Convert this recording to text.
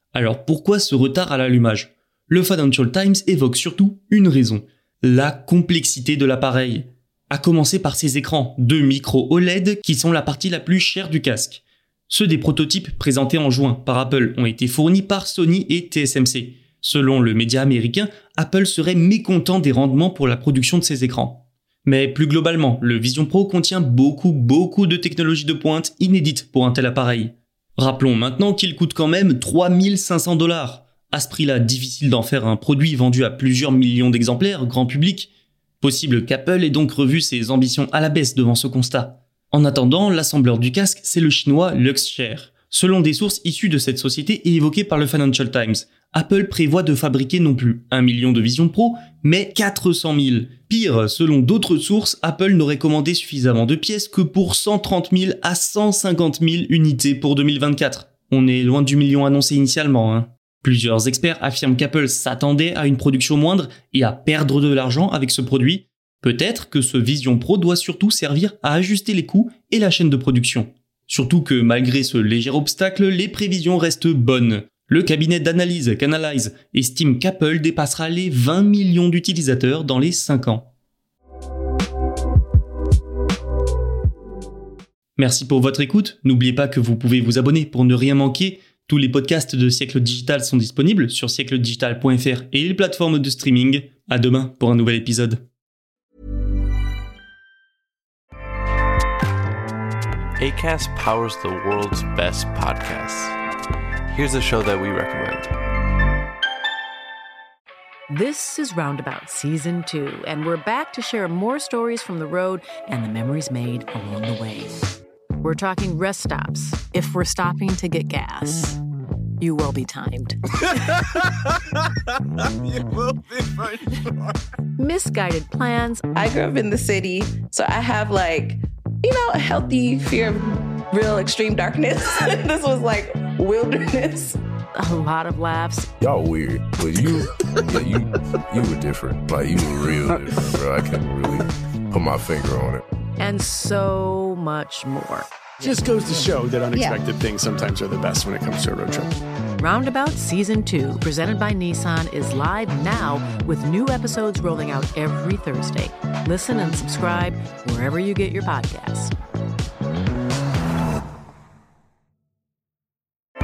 Alors pourquoi ce retard à l'allumage? Le Financial Times évoque surtout une raison, la complexité de l'appareil. À commencer par ses écrans, deux micro OLED qui sont la partie la plus chère du casque. Ceux des prototypes présentés en juin par Apple ont été fournis par Sony et TSMC. Selon le média américain, Apple serait mécontent des rendements pour la production de ces écrans. Mais plus globalement, le Vision Pro contient beaucoup beaucoup de technologies de pointe inédites pour un tel appareil. Rappelons maintenant qu'il coûte quand même 3500 dollars. À ce prix-là, difficile d'en faire un produit vendu à plusieurs millions d'exemplaires, grand public. Possible qu'Apple ait donc revu ses ambitions à la baisse devant ce constat. En attendant, l'assembleur du casque, c'est le chinois Luxshare. Selon des sources issues de cette société et évoquées par le Financial Times, Apple prévoit de fabriquer non plus 1 million de Vision Pro, mais 400 000. Pire, selon d'autres sources, Apple n'aurait commandé suffisamment de pièces que pour 130 000 à 150 000 unités pour 2024. On est loin du million annoncé initialement. Hein. Plusieurs experts affirment qu'Apple s'attendait à une production moindre et à perdre de l'argent avec ce produit, Peut-être que ce Vision Pro doit surtout servir à ajuster les coûts et la chaîne de production. Surtout que malgré ce léger obstacle, les prévisions restent bonnes. Le cabinet d'analyse Canalize estime qu'Apple dépassera les 20 millions d'utilisateurs dans les 5 ans. Merci pour votre écoute. N'oubliez pas que vous pouvez vous abonner pour ne rien manquer. Tous les podcasts de Siècle Digital sont disponibles sur siècledigital.fr et les plateformes de streaming. À demain pour un nouvel épisode. ACAST powers the world's best podcasts. Here's a show that we recommend. This is Roundabout Season 2, and we're back to share more stories from the road and the memories made along the way. We're talking rest stops, if we're stopping to get gas. You will be timed. you will be for sure. Misguided plans. I grew up in the city, so I have like, you know, a healthy fear of real extreme darkness. this was like wilderness. A lot of laughs. Y'all weird, but you, yeah, you, you were different. Like you were real different, bro. I can't really put my finger on it. And so much more. Just goes to show that unexpected yeah. things sometimes are the best when it comes to a road trip. Roundabout Season 2, presented by Nissan, is live now with new episodes rolling out every Thursday. Listen and subscribe wherever you get your podcasts.